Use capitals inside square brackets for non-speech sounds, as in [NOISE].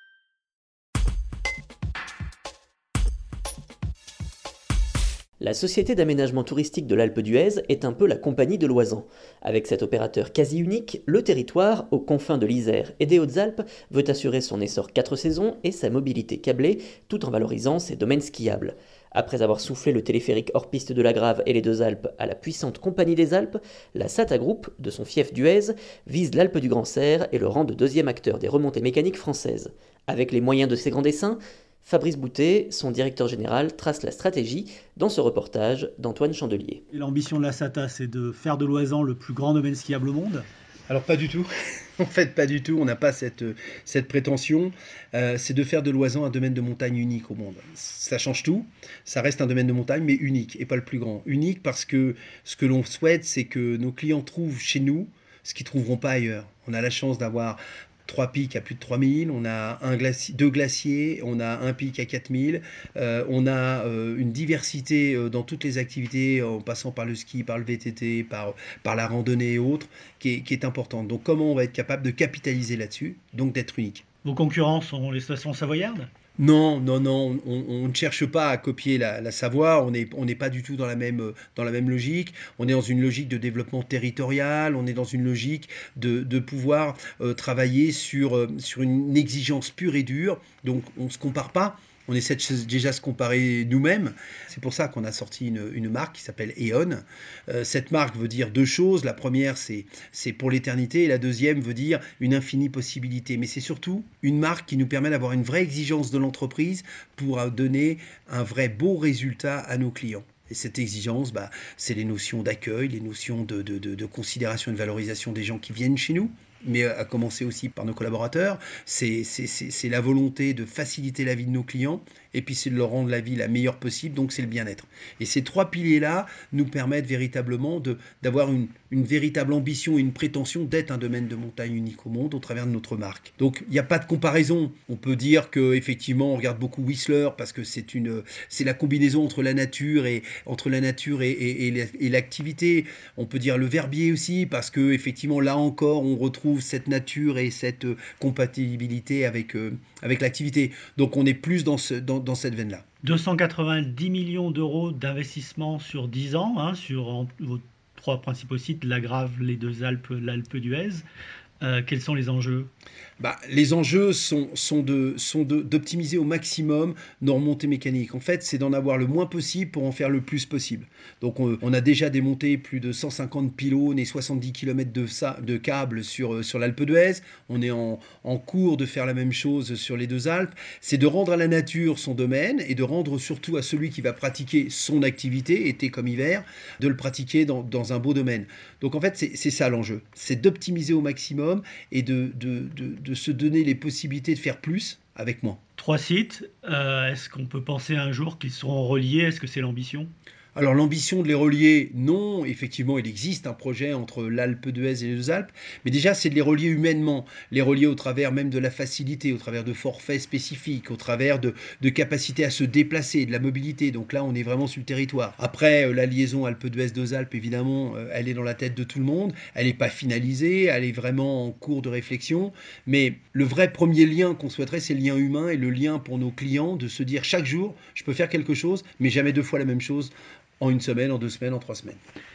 La Société d'aménagement touristique de l'Alpe d'Huez est un peu la compagnie de Loisan. Avec cet opérateur quasi unique, le territoire, aux confins de l'Isère et des Hautes-Alpes, veut assurer son essor quatre saisons et sa mobilité câblée, tout en valorisant ses domaines skiables. Après avoir soufflé le téléphérique hors piste de la Grave et les deux Alpes à la puissante Compagnie des Alpes, la SATA Group, de son fief d'Huez, vise l'Alpe du Grand Serre et le rang de deuxième acteur des remontées mécaniques françaises. Avec les moyens de ses grands dessins, Fabrice Boutet, son directeur général, trace la stratégie dans ce reportage d'Antoine Chandelier. L'ambition de la SATA, c'est de faire de Loisan le plus grand domaine skiable au monde? Alors pas du tout. [LAUGHS] en fait, pas du tout. On n'a pas cette, cette prétention. Euh, c'est de faire de Loisan un domaine de montagne unique au monde. Ça change tout. Ça reste un domaine de montagne, mais unique et pas le plus grand. Unique parce que ce que l'on souhaite, c'est que nos clients trouvent chez nous ce qu'ils ne trouveront pas ailleurs. On a la chance d'avoir trois pics à plus de 3000, on a deux glaciers, on a un pic à 4000, euh, on a euh, une diversité euh, dans toutes les activités, en passant par le ski, par le VTT, par, la randonnée et autres, qui est importante. Donc comment on va être capable de capitaliser là-dessus, donc d'être unique. Vos concurrents sont les stations savoyardes? Non, non, non, on, ne cherche pas à copier la, Savoie, on n'est pas du tout dans la, même, la logique, on est dans une logique de développement territorial, on est dans une logique de, de pouvoir euh, travailler sur, euh, sur une exigence pure et dure, donc on ne se compare pas on essaie de se comparer nous-mêmes. C'est pour ça qu'on a sorti une, marque qui s'appelle E.ON. Euh, cette marque veut dire deux choses. La première, c'est pour l'éternité. Et la deuxième veut dire une infinie possibilité. Mais c'est surtout une marque qui nous permet d'avoir une vraie exigence de l'entreprise pour donner un vrai beau résultat à nos clients. Et cette exigence, bah, c'est les notions d'accueil, les notions de, de, considération et de valorisation des gens qui viennent chez nous, mais à commencer aussi par nos collaborateurs. C'est la volonté de faciliter la vie de nos clients et puis c'est de leur rendre la vie la meilleure possible, donc c'est le bien-être. Et ces trois piliers-là nous permettent véritablement d'avoir une, une, véritable ambition et une prétention d'être un domaine de montagne unique au monde au travers de notre marque. Donc il n'y a pas de comparaison. On peut dire que effectivement on regarde beaucoup Whistler parce que c'est la combinaison entre la nature et entre et, et, l'activité. On peut dire le Verbier aussi parce que effectivement là encore on retrouve cette nature et cette compatibilité avec euh, avec l'activité. Donc on est plus dans ce dans dans, cette veine-là. 290 millions d'euros d'investissement sur 10 ans, hein, sur vos trois principaux sites, la Grave, les deux Alpes, l'Alpe d'Huez. Euh, quels sont les enjeux? Bah, Les enjeux sont, sont, d'optimiser au maximum nos remontées mécaniques. En fait, c'est d'en avoir le moins possible pour en faire le plus possible. Donc, on, a déjà démonté plus de 150 pylônes et 70 km de, de câbles sur, euh, sur l'Alpe d'Huez. On est en, en, cours de faire la même chose sur les deux Alpes. C'est de rendre à la nature son domaine et de rendre surtout à celui qui va pratiquer son activité, été comme hiver, de le pratiquer dans, dans un beau domaine. Donc, en fait, c'est ça l'enjeu. C'est d'optimiser au maximum et de, de, se donner les possibilités de faire plus avec moins. Trois sites, euh, est-ce qu'on peut penser un jour qu'ils seront reliés? Est-ce que c'est l'ambition? Alors l'ambition de les relier, non, effectivement, il existe un projet entre l'Alpe d'Huez et les deux Alpes, mais déjà c'est de les relier humainement, les relier au travers même de la facilité, au travers de forfaits spécifiques, au travers de, de capacités à se déplacer, de la mobilité. Donc là, on est vraiment sur le territoire. Après, euh, la liaison Alpe d'Huez deux Alpes, évidemment, euh, elle est dans la tête de tout le monde. Elle n'est pas finalisée, elle est vraiment en cours de réflexion. Mais le vrai premier lien qu'on souhaiterait, c'est le lien humain et le lien pour nos clients de se dire chaque jour, je peux faire quelque chose, mais jamais deux fois la même chose en une semaine, en deux semaines, en trois semaines.